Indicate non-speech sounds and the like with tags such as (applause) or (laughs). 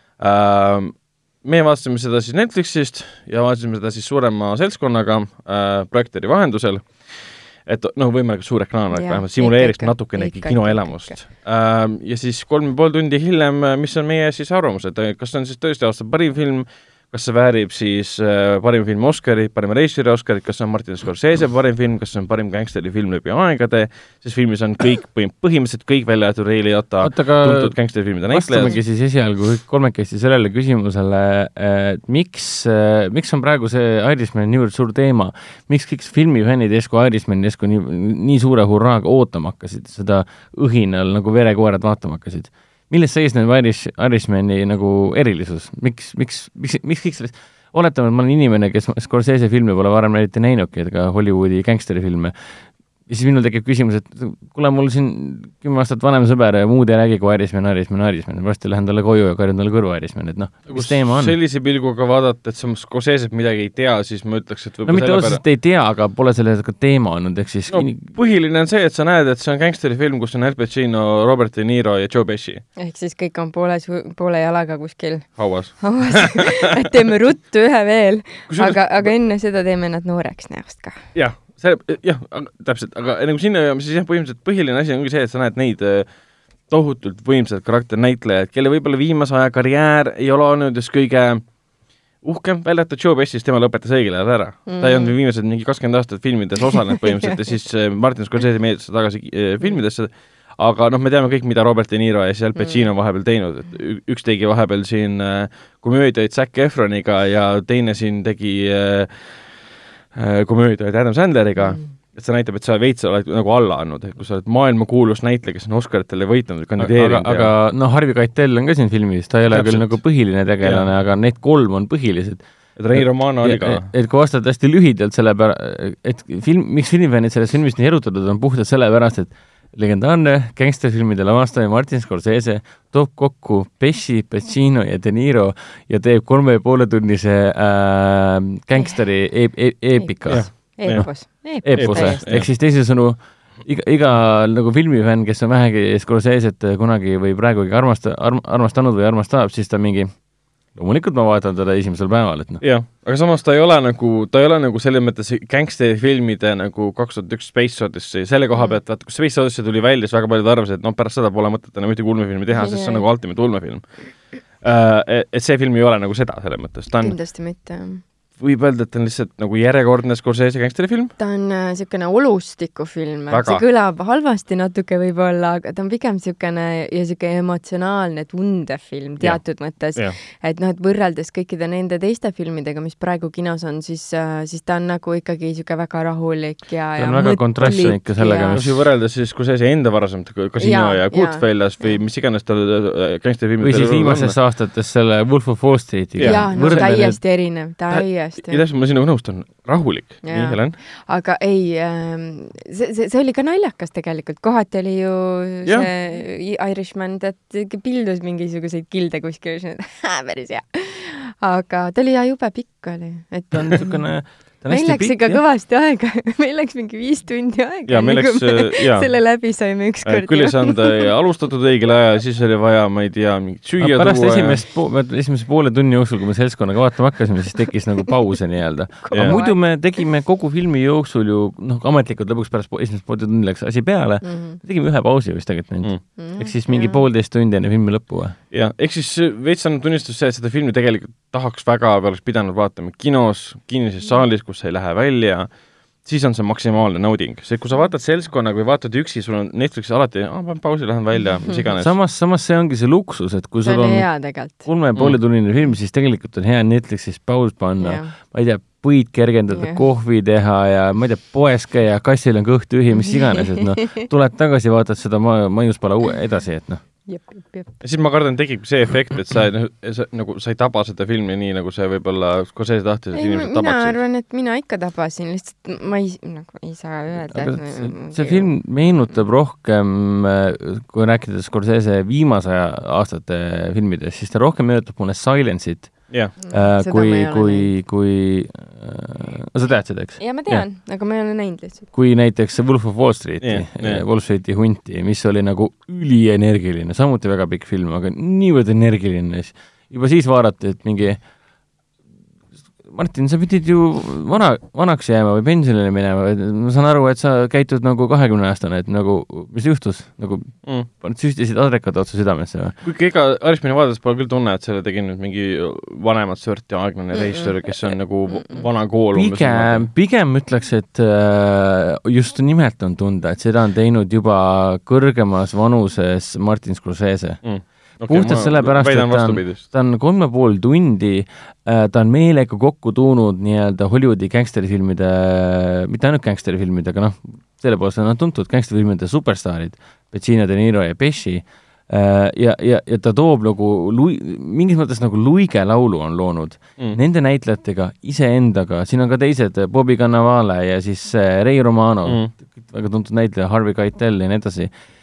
äh,. meie vaatasime seda siis Netflixist ja vaatasime seda siis suurema seltskonnaga äh, projektoori vahendusel, et noh, võimalikult suur ekraan Jaa, vähemalt simuleeriks natukenegi kinoelamust äh,. ja siis kolm ja pool tundi hiljem, mis on meie siis arvamus, et kas see on siis tõesti aasta parim film, kas see väärib siis äh, parim film Oscarit, parima režissööri Oscarit, kas see on Martin Scorsese parim film, kas see on parim gängsteri film läbi aegade, sest filmis on kõik, põhimõtteliselt kõik välja jäetud oota, aga tuntud gängsterifilmide näitlejad vastamegi. siis esialgu kõik kolmekesti sellele küsimusele, et miks, miks on praegu see Irishman niivõrd suur teema, miks kõik filmifännid järsku Irishmani järsku nii, nii suure hurraaga ootama hakkasid, seda õhinal nagu verekoerad vaatama hakkasid? Milles seisneb Irish, Irishmani nagu erilisus, miks, miks, miks, miks kõik sellest oletame, et ma olen inimene, kes Scorsese filme pole varem eriti näinudki, ega Hollywoodi gängsterifilme, ja siis minul tekib küsimus, et kuule, mul siin kümme aastat vanem sõber ja muud ei räägi kui Irishman, Irishman, Irishman, varsti lähen talle koju ja karjun talle kõrva Irishman, et noh, mis teema on? sellise pilguga vaadata, et sa Scorsese't midagi ei tea, siis ma ütleks, et no mitte otseselt ei tea, aga pole sellega teema olnud, ehk siis no põhiline on see, et sa näed, et see on gängsterifilm, kus on Al Pacino, Robert De Niro ja Joe Pesci ehk siis kõik on poole, poole jalaga kuskil hauas. (laughs) hauas et teeme ruttu ühe veel, aga, aga enne seda teeme nad nooreks näost ka. jah, see, jah, täpselt, aga enne kui sinna jõuame, siis jah, põhimõtteliselt põhiline asi ongi see, et sa näed neid äh, tohutult võimsaid karakternäitlejaid, kelle võib-olla viimase aja karjäär ei ole olnud just kõige uhkem, välja arvatud Joe Pesci, sest tema lõpetas õigel ajal ära mm.. ta ei olnud viimased mingi kakskümmend aastat filmides osalenud põhimõtteliselt ja siis äh, Martin Scorsese meeldis ta tagasi äh, filmidesse, aga noh, me teame kõik, mida Robert De Niro ja siis Al Pacino mm. vahepeal teinud, et üks tegi vahepeal siin komöödiaid Zac Efroniga ja teine siin tegi äh, komöödiaid Adam Sandleriga mm., et see näitab, et sa veits oled nagu alla andnud, et kui sa oled maailmakuulus näitleja, kes on Oscaritele võitnud, aga, kandideerinud aga noh, Harvey Keitel on ka siin filmis, ta ei ole küll Täpselt. nagu põhiline tegelane, aga need kolm on põhilised. et Rei Romano oli ka. et kui vastata hästi lühidalt selle pära-, et film, miks filmifännid sellest filmist nii erutatud on puhtalt sellepärast, et legendaarne gängsterfilmide lavastaja Martin Scorsese toob kokku Pesci, Pacino ja De Niro ja teeb kolme ja poole tunnise äh, gängsteri e e eepika Jah. eepos. eepose, ehk siis teisisõnu iga, iga nagu filmifänn, kes on vähegi Scorsese't kunagi või praegugi armasta- arm,, armastanud või armastab, siis ta mingi loomulikult ma vaatan teda esimesel päeval, et noh, jah, aga samas ta ei ole nagu, ta ei ole nagu selles mõttes gängsterfilmide nagu kaks tuhat üks Space Odyssey, selle koha pealt, vaata kui Space Odyssey tuli välja, siis väga paljud arvasid, et noh, pärast seda pole mõtet enam ühtegi ulmefilmi teha, sest see on nagu ultimate ulmefilm. äh, et see film ei ole nagu seda selles mõttes, ta on, kindlasti mitte, jah võib öelda, et ta on lihtsalt nagu järjekordne Scorsese gängsterifilm? ta on niisugune äh, olustikufilm, Väga. see kõlab halvasti natuke võib-olla, aga ta on pigem niisugune ja niisugune emotsionaalne tundefilm teatud mõttes. et noh, et võrreldes kõikide nende teiste filmidega, mis praegu kinos on, siis, äh, siis ta on nagu ikkagi niisugune väga rahulik ja, ta ja on väga kontrastne ikka sellega, no mis kui võrrelda siis Scorsese enda varasemate Casino ja jaa. Goodfellas või mis iganes tal äh, gängsterfilmid või siis viimastes aastates selle Wolf of Wall Streetiga. jah, no täiesti erinev, täiesti ja täpselt, ma sinuga nõustun, rahulik, nii. Helen? aga ei ähm, see, see, see oli ka naljakas tegelikult, kohati oli ju Jah. see Irishman, tead, pildus mingisuguseid kilde kuskil, (laughs) päris hea. aga ta oli ja jube pikk oli, et ta on niisugune, (laughs) meil läks ikka kõvasti aega (laughs) meil läks mingi viis tundi aega. Jaa, meil läks, äh, jaa. selle läbi saime ükskord. küll ei saanud äh, alustatud õigel ajal, siis oli vaja, ma ei tea, mingit süüa pärast tuua esimest po-, esimese poole tunni jooksul, kui me seltskonnaga vaatama hakkasime, siis tekkis nagu pause nii-öelda. (laughs) aga muidu me tegime kogu filmi jooksul ju noh, ametlikult lõpuks pärast po- esimest poole tundi läks asi peale mm. -hmm. tegime ühe pausi vist tegelikult ainult mm. mm.. ehk siis mingi poolteist tundi enne filmi lõppu või? jah, ehk siis veits on tunnistus see, et seda filmi tegelikult tahaks väga või oleks pidanud vaatama kinos, kinnises saalis, kus sa ei lähe välja, siis on see maksimaalne nauding, see, kui sa vaatad seltskonnaga või vaatad üksi, sul on Netflixis alati, aa, panen pausi, lähen välja, (laughs) mis iganes. samas, samas see ongi see luksus, et kui sul on kolme ja poole tunnine film, siis tegelikult on hea Netflixis paus panna, ma ei tea, põid kergendada kohvi teha ja ma ei tea, poes käia, kassil on kõht tühi, mis iganes, et noh, (laughs) tuled tagasi, vaatad seda ma-, maiuspala uue edasi, et noh, jep, jep, jep. ja siis ma kardan, tekib see efekt, et sa, sa nagu, sa ei taba seda filmi nii, nagu see võib-olla Scorsese tahtis, et ei, inimesed mina tabaksid. arvan, et mina ikka tabasin, lihtsalt ma ei, nagu ei saa öelda, see, see film meenutab rohkem, kui rääkida Scorsese viimase aja aastate filmidest, siis ta rohkem meenutab mulle Silence'it jah, äh, Seda kui kui, kui äh,, sa tead seda, eks? ja ma tean, aga ma ei ole näinud lihtsalt. kui näiteks Wolf of Wall Streeti Jah, jah. Wall Streeti hunti, mis oli nagu ülienergiline, samuti väga pikk film, aga niivõrd energiline, juba siis vaadati, et mingi Martin, sa pidid ju vana, vanaks jääma või pensionile minema, ma saan aru, et sa käitud nagu kahekümneaastane, et nagu mis juhtus, nagu mm. süstisid adrekad otsa südamesse või? kuigi ega Irishmani vaadates pole küll tunne, et selle tegi nüüd mingi vanemat sorti aeglane režissöör, kes on nagu vana kool pigem, pigem ütleks, et äh, just nimelt on tunda, et seda on teinud juba kõrgemas vanuses Martin Scorsese. mm. Puhtalt sellepärast, et ta on- ta on kolm ja pool tundi, ta on meelega kokku tuunud nii-öelda Hollywoodi gängsterifilmide, mitte ainult gängsterifilmide, aga noh, selle poolest on nad tuntud gängsterifilmide superstaarid, Pacino, De Niro ja Pesci, ja, ja, ja ta toob nagu lui-, mingis mõttes nagu luigelaulu on loonud mm. nende näitlejatega, iseendaga, siin on ka teised, Bobby Cannavale ja siis äh, Ray Romano mm., väga tuntud näitleja, Harvey Keitel ja nii edasi.